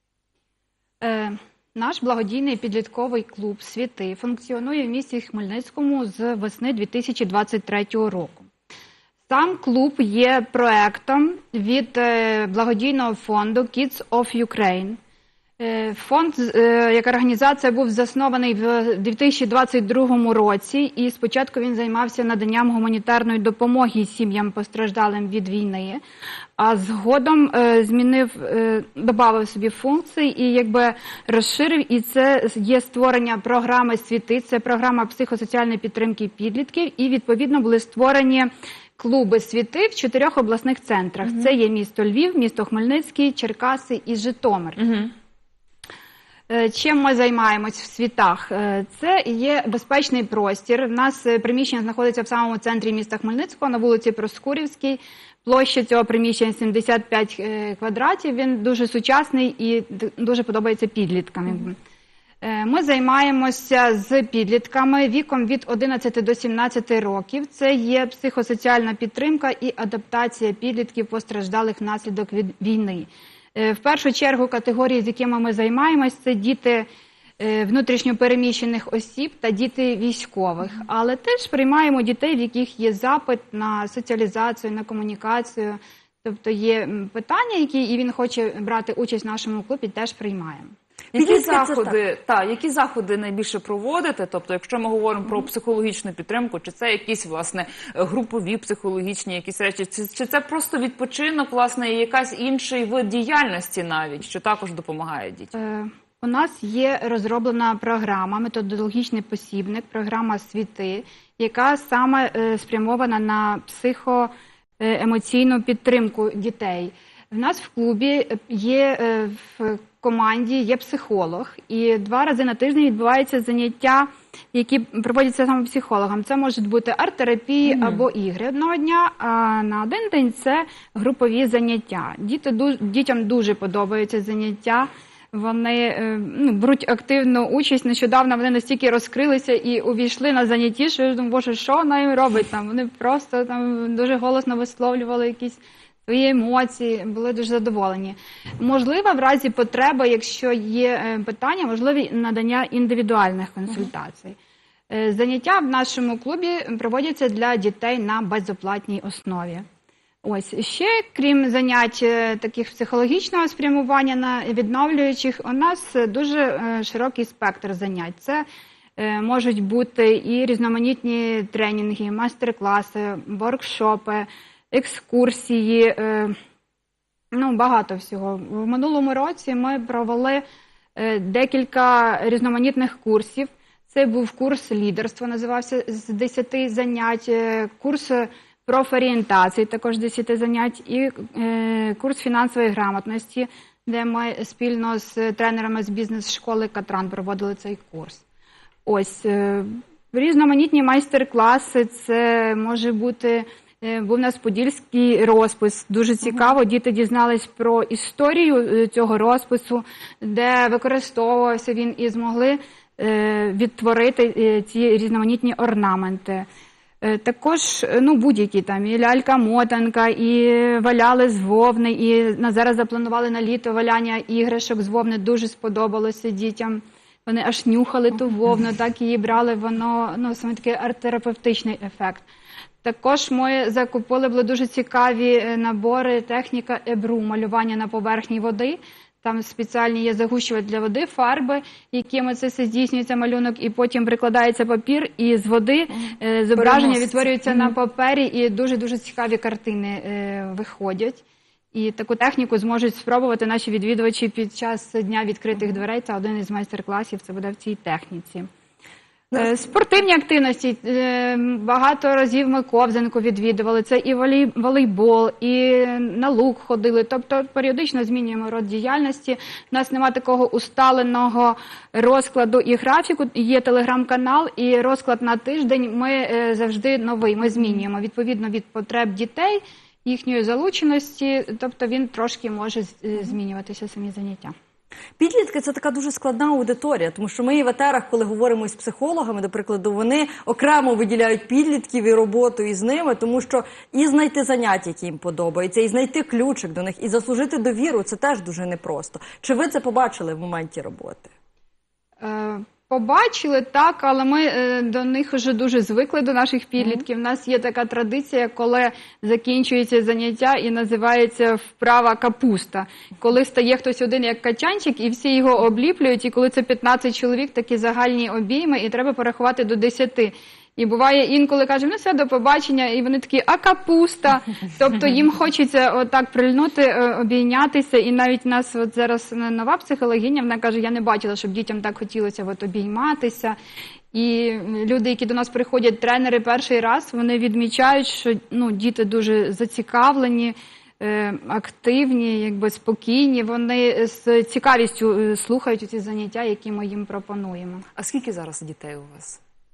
Е, наш благодійний підлітковий клуб Світи функціонує в місті Хмельницькому з весни 2023 року. Сам клуб є проектом від е, благодійного фонду Kids of Ukraine. Е, Фонд е, як організація був заснований в 2022 році, і спочатку він займався наданням гуманітарної допомоги сім'ям постраждалим від війни, а згодом е, змінив, додав собі функції і якби розширив. І це є створення програми світи. Це програма психосоціальної підтримки підлітків. І відповідно були створені клуби світи в чотирьох обласних центрах. Це є місто Львів, місто Хмельницький, Черкаси і Житомир. Е, Чим ми займаємось в світах? Е, Це є безпечний простір. У нас е, приміщення знаходиться в самому центрі міста Хмельницького на вулиці Проскурівській. Площа цього приміщення 75 е, квадратів. Він дуже сучасний і дуже подобається підліткам. Е, Ми займаємося з підлітками віком від 11 до 17 років. Це є психосоціальна підтримка і адаптація підлітків постраждалих внаслідок від війни. Е, В першу чергу категорії, з якими ми займаємось, це діти е, внутрішньопереміщених осіб та діти військових. Але теж приймаємо дітей, в яких є запит на соціалізацію, на комунікацію. Тобто є питання, які і він хоче брати участь в нашому клубі, теж приймаємо. Які заходи, та, які заходи найбільше проводите? Тобто, якщо ми говоримо про психологічну підтримку, чи це якісь власне групові психологічні якісь речі, чи, чи це просто відпочинок, власне, і якась інший вид діяльності навіть, що також допомагає дітям? Е, У нас є розроблена програма, методологічний посібник, програма світи, яка саме е, спрямована на психоемоційну підтримку дітей. В нас в клубі є е, в команді є психолог, і два рази на тиждень відбуваються заняття, які проводяться саме психологом. Це можуть бути арт-терапії або ігри одного дня. А на один день це групові заняття. Діти дітям дуже подобаються заняття. Вони е, ну, беруть активну участь. Нещодавно вони настільки розкрилися і увійшли на занятті, що я думаю, боже, що вона їм робить там. Вони просто там дуже голосно висловлювали якісь свої емоції, були дуже задоволені. Можливо, в разі потреби, якщо є е, питання, можливі надання індивідуальних консультацій. Е, Заняття в нашому клубі проводяться для дітей на безоплатній основі. Ось ще крім занять е, таких психологічного спрямування на відновлюючих, у нас дуже широкий спектр занять. Це можуть бути і різноманітні тренінги, майстер-класи, воркшопи, екскурсії. е, Ну, багато всього. В минулому році ми провели е, декілька різноманітних курсів. Це був курс лідерства, називався з 10 занять, е, курс профорієнтації, також 10 занять, і курс фінансової грамотності, де ми спільно з тренерами з бізнес-школи Катран проводили цей курс. Ось різноманітні майстер-класи. Це може бути. Е, Був у нас подільський розпис. Дуже цікаво. Діти дізнались про історію е, цього розпису, де використовувався він і змогли е, відтворити ці різноманітні орнаменти. Також ну, будь-які там і лялька-мотанка, і валяли з вовни, і на зараз запланували на літо валяння іграшок з вовни. Дуже сподобалося дітям. Вони аж нюхали ту вовну, так її брали. Воно ну саме такий арт-терапевтичний ефект. Також ми закупили були дуже цікаві е, набори техніка ебру, малювання на поверхні води. Там спеціальні є загущувач для води, фарби, якими це все здійснюється малюнок, і потім прикладається папір, і з води е, зображення відтворюється на папері, і дуже дуже цікаві картини е, виходять. І таку техніку зможуть спробувати наші відвідувачі під час дня відкритих дверей. Це один із майстер-класів. Це буде в цій техніці. Е, Спортивні активності. Е, Багато разів ми ковзанку відвідували. Це і волей- волейбол, і на лук ходили. Тобто періодично змінюємо род діяльності. У нас немає такого усталеного розкладу і графіку. Є телеграм-канал, і розклад на тиждень. Ми е, завжди новий. Ми змінюємо відповідно від потреб дітей, їхньої залученості. Тобто він трошки може змінюватися самі заняття. Підлітки це така дуже складна аудиторія, тому що ми в етерах, коли говоримо з психологами, до прикладу, вони окремо виділяють підлітків і роботу із ними, тому що і знайти заняття, які їм подобаються, і знайти ключик до них, і заслужити довіру це теж дуже непросто. Чи ви це побачили в моменті роботи? Е, Побачили так, але ми е, до них вже дуже звикли до наших підлітків. У нас є така традиція, коли закінчується заняття і називається вправа капуста. Коли стає хтось один як качанчик, і всі його обліплюють, і коли це 15 чоловік, такі загальні обійми, і треба порахувати до 10. І буває інколи кажемо, ну все, до побачення, і вони такі, а капуста. Тобто їм хочеться отак прильнути, е, обійнятися. І навіть у нас от зараз нова психологиня, вона каже, я не бачила, щоб дітям так хотілося от обійматися. І люди, які до нас приходять, тренери перший раз, вони відмічають, що ну, діти дуже зацікавлені. е, Активні, якби спокійні, вони з цікавістю е, слухають ці заняття, які ми їм пропонуємо. А скільки зараз дітей у вас?